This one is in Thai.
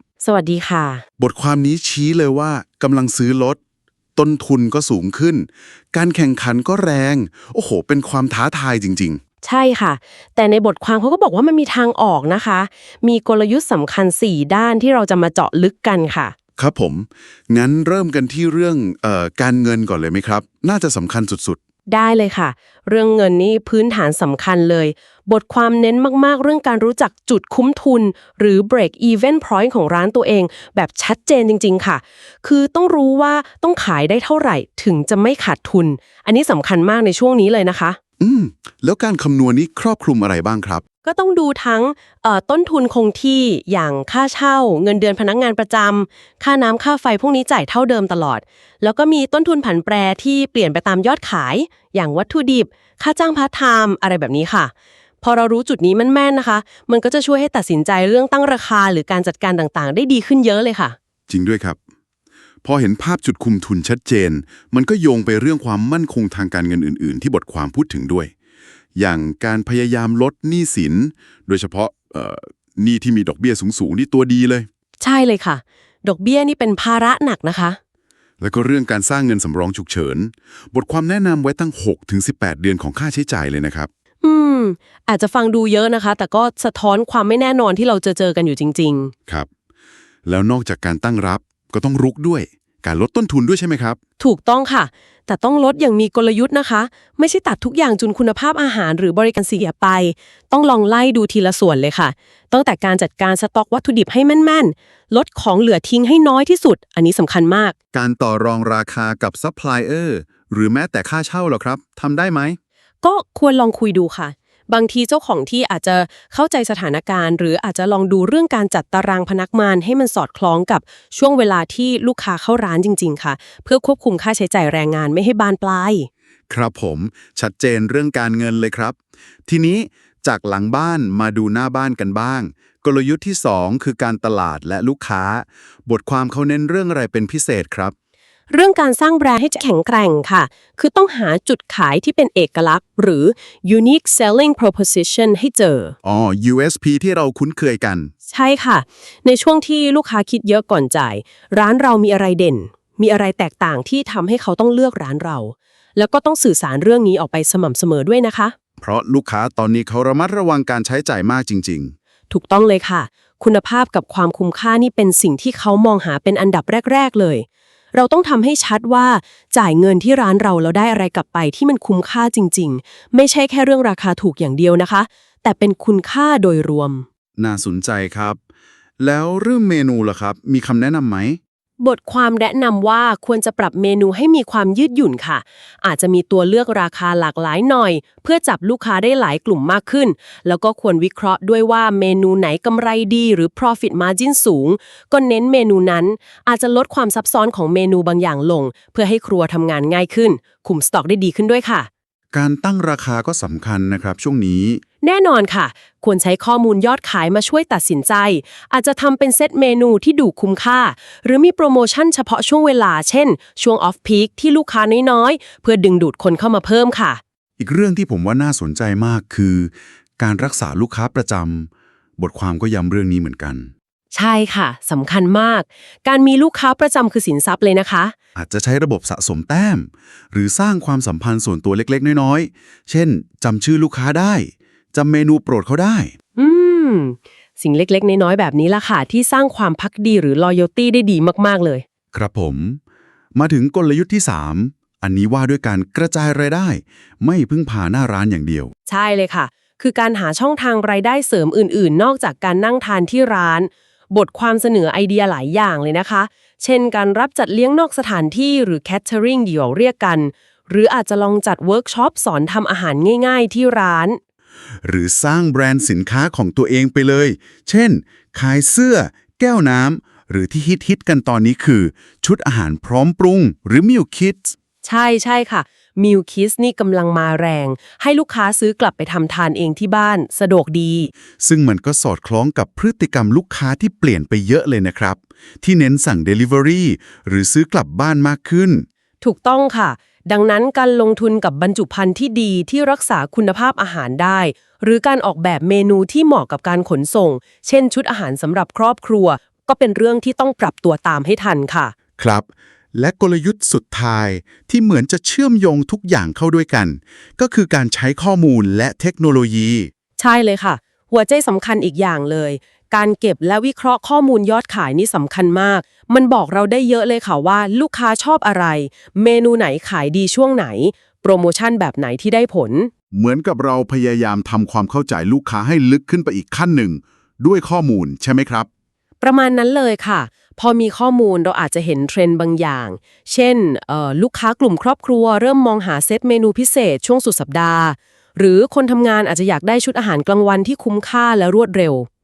สวัสดีค่ะ บทความนี้ชี้เลยว่ากำลังซื้อรถต้นทุนก็สูงขึ้น การแข่งขันก็แรง โอ้โห เป็นความท้าทายจริง ใช่ค่ะ แต่ในบทความเขาก็บอกว่ามันมีทางออกนะคะ มีกลยุทธ์สำคัญ 4 ด้านที่เราจะมาเจาะลึกกันค่ะๆครับผม งั้นเริ่มกันที่เรื่องเออการเงินก่อนเลยไหมครับ น่าจะสำคัญสุดได้เลยค่ะ เรื่องเงินนี่พื้นฐานสำคัญเลย บทความเน้นมากๆ เรื่องการรู้จักจุดคุ้มทุน หรือ break even point ของร้านตัวเอง แบบชัดเจนจริง ๆ ค่ะ คือต้องรู้ว่าต้องขายได้เท่าไหร่ถึงจะไม่ขาดทุน อันนี้สำคัญมากในช่วงนี้เลยนะคะๆ อืม แล้วการคำนวณนี้ครอบคลุมอะไรบ้างครับ ก็ต้องดูทั้งเอ่อต้นทุนคงที่อย่างค่าเช่า เงินเดือนพนักงานประจำค่าน้ำค่าไฟพวกนี้จ่ายเท่าเดิมตลอด แล้วก็มีต้นทุนผันแปรที่เปลี่ยนไปตามยอดขาย อย่างวัตถุดิบ ค่าจ้างพาร์ทไทม์อะไรแบบนี้ค่ะ พอเรารู้จุดนี้มันแม่นนะคะ มันก็จะช่วยให้ตัดสินใจเรื่องตั้งราคาหรือการจัดการต่างๆ ได้ดีขึ้นเยอะเลยค่ะ จริงด้วยครับ พอเห็นภาพจุดคุมทุนชัดเจน มันก็โยงไปเรื่องความมั่นคงทางการเงินอื่น ๆ ที่บทความพูดถึงด้วย อย่างการพยายามลดหนี้สิน โดยเฉพาะเอ่อหนี้ที่มีดอกเบี้ยสูงๆนี่ตัวดีเลย ใช่เลยค่ะ ดอกเบี้ยนี่เป็นภาระหนักนะคะ แล้วก็เรื่องการสร้างเงินสำรองฉุกเฉิน บทความแนะนำไว้ตั้ง 6-18 เดือนของค่าใช้จ่ายเลยนะครับอืม อาจจะฟังดูเยอะนะคะ แต่ก็สะท้อนความไม่แน่นอนที่เราเจอเจอกันอยู่จริง ๆ ครับ แล้วนอกจากการตั้งรับ ก็ต้องรุกด้วย การลดต้นทุนด้วยใช่ไหมครับ ถูกต้องค่ะ แต่ต้องลดอย่างมีกลยุทธ์นะคะ ไม่ใช่ตัดทุกอย่างจนคุณภาพอาหารหรือบริการเสียไป ต้องลองไล่ดูทีละส่วนเลยค่ะ ตั้งแต่การจัดการสต็อกวัตถุดิบให้แม่นๆ ลดของเหลือทิ้งให้น้อยที่สุด อันนี้สำคัญมาก การต่อรองราคากับซัพพลายเออร์หรือแม้แต่ค่าเช่าหรอครับทำได้ไหม ก็ควรลองคุยดูค่ะ บางทีเจ้าของที่อาจจะเข้าใจสถานการณ์ หรืออาจจะลองดูเรื่องการจัดตารางพนักงานให้มันสอดคล้องกับช่วงเวลาที่ลูกค้าเข้าร้านจริง ๆ ค่ะ เพื่อควบคุมค่าใช้จ่ายแรงงานไม่ให้บานปลาย ครับผมชัดเจนเรื่องการเงินเลยครับ ทีนี้จากหลังบ้านมาดูหน้าบ้านกันบ้าง กลยุทธ์ที่ 2 คือการตลาดและลูกค้า บทความเขาเน้นเรื่องอะไรเป็นพิเศษครับ เรื่องการสร้างแบรนด์ให้แข็งแกร่งค่ะ คือต้องหาจุดขายที่เป็นเอกลักษณ์ หรือ unique selling proposition ให้เจอ อ๋อ USP ที่เราคุ้นเคยกัน ใช่ค่ะ ในช่วงที่ลูกค้าคิดเยอะก่อนจ่าย ร้านเรามีอะไรเด่น มีอะไรแตกต่างที่ทำให้เขาต้องเลือกร้านเรา แล้วก็ต้องสื่อสารเรื่องนี้ออกไปสม่ำเสมอด้วยนะคะ เพราะลูกค้าตอนนี้เขาระมัดระวังการใช้จ่ายมากจริงถูกต้องเลยค่ะ คุณภาพกับความคุ้มค่านี่เป็นสิ่งที่เขามองหาเป็นอันดับแรก ๆ เลย เราต้องทำให้ชัดว่าจ่ายเงินที่ร้านเราแล้วได้อะไรกลับไปที่มันคุ้มค่าจริง ๆ ไม่ใช่แค่เรื่องราคาถูกอย่างเดียวนะคะ แต่เป็นคุณค่าโดยรวม น่าสนใจครับ แล้วเรื่องเมนูล่ะครับ มีคำแนะนำไหม บทความแนะนำว่าควรจะปรับเมนูให้มีความยืดหยุ่นค่ะ อาจจะมีตัวเลือกราคาหลากหลายหน่อย เพื่อจับลูกค้าได้หลายกลุ่มมากขึ้น แล้วก็ควรวิเคราะห์ด้วยว่าเมนูไหนกำไรดี หรือ profit margin สูง ก็เน้นเมนูนั้น อาจจะลดความซับซ้อนของเมนูบางอย่างลง เพื่อให้ครัวทำงานง่ายขึ้น คุมสต็อกได้ดีขึ้นด้วยค่ะ การตั้งราคาก็สำคัญนะครับช่วงนี้ แน่นอนค่ะ ควรใช้ข้อมูลยอดขายมาช่วยตัดสินใจ อาจจะทำเป็นเซตเมนูที่ดูคุ้มค่า หรือมีโปรโมชั่นเฉพาะช่วงเวลา เช่น ช่วงออฟพีคที่ลูกค้าน้อยๆ เพื่อดึงดูดคนเข้ามาเพิ่มค่ะ อีกเรื่องที่ผมว่าน่าสนใจมากคือ การรักษาลูกค้าประจำบทความก็ย้ำเรื่องนี้เหมือนกัน ใช่ค่ะสำคัญมาก การมีลูกค้าประจำคือสินทรัพย์เลยนะคะ อาจจะใช้ระบบสะสมแต้ม หรือสร้างความสัมพันธ์ส่วนตัวเล็กๆ น้อยๆ เช่นจำชื่อลูกค้าได้จำเมนูโปรดเขาได้ อืม สิ่งเล็กๆ น้อยๆ แบบนี้ล่ะค่ะ ที่สร้างความพักดีหรือ loyalty ได้ดีมากๆเลย ครับผม มาถึงกลยุทธ์ที่ 3 อันนี้ว่าด้วยการกระจายรายได้ ไม่พึ่งพาหน้าร้านอย่างเดียว ใช่เลยค่ะ คือการหาช่องทางรายได้เสริมอื่น ๆ นอกจากการนั่งทานที่ร้าน บทความเสนอไอเดียหลายอย่างเลยนะคะ เช่นการรับจัดเลี้ยงนอกสถานที่หรือ catering เดี่ยวเรียกกัน หรืออาจจะลองจัดเวิร์กช็อปสอนทำอาหารง่าย ๆ ที่ร้าน หรือสร้างแบรนด์สินค้าของตัวเองไปเลย เช่น ขายเสื้อ แก้วน้ำหรือที่ฮิตๆกันตอนนี้คือ ชุดอาหารพร้อมปรุง หรือ meal kits ใช่ใช่ค่ะ มิลคิสนี่กำลังมาแรง ให้ลูกค้าซื้อกลับไปทำทานเองที่บ้าน สะดวกดี ซึ่งมันก็สอดคล้องกับพฤติกรรมลูกค้าที่เปลี่ยนไปเยอะเลยนะครับ ที่เน้นสั่ง Delivery หรือซื้อกลับบ้านมากขึ้น ถูกต้องค่ะ ดังนั้นการลงทุนกับบรรจุภัณฑ์ที่ดีที่รักษาคุณภาพอาหารได้ หรือการออกแบบเมนูที่เหมาะกับการขนส่ง เช่น ชุดอาหารสำหรับครอบครัว ก็เป็นเรื่องที่ต้องปรับตัวตามให้ทันค่ะ ครับ และกลยุทธ์สุดท้ายที่เหมือนจะเชื่อมโยงทุกอย่างเข้าด้วยกัน ก็คือการใช้ข้อมูลและเทคโนโลยี ใช่เลยค่ะ หัวใจสำคัญอีกอย่างเลย การเก็บและวิเคราะห์ข้อมูลยอดขายนี่สำคัญมาก มันบอกเราได้เยอะเลยค่ะว่าลูกค้าชอบอะไร เมนูไหนขายดีช่วงไหน โปรโมชั่นแบบไหนที่ได้ผล เหมือนกับเราพยายามทำความเข้าใจลูกค้าให้ลึกขึ้นไปอีกขั้นหนึ่ง ด้วยข้อมูลใช่ไหมครับ ประมาณนั้นเลยค่ะ พอมีข้อมูลเราอาจจะเห็นเทรนด์บางอย่าง เช่นเอ่อลูกค้ากลุ่มครอบครัว เริ่มมองหาเซตเมนูพิเศษช่วงสุดสัปดาห์ หรือคนทำงานอาจจะอยากได้ชุดอาหารกลางวันที่คุ้มค่าและรวดเร็ว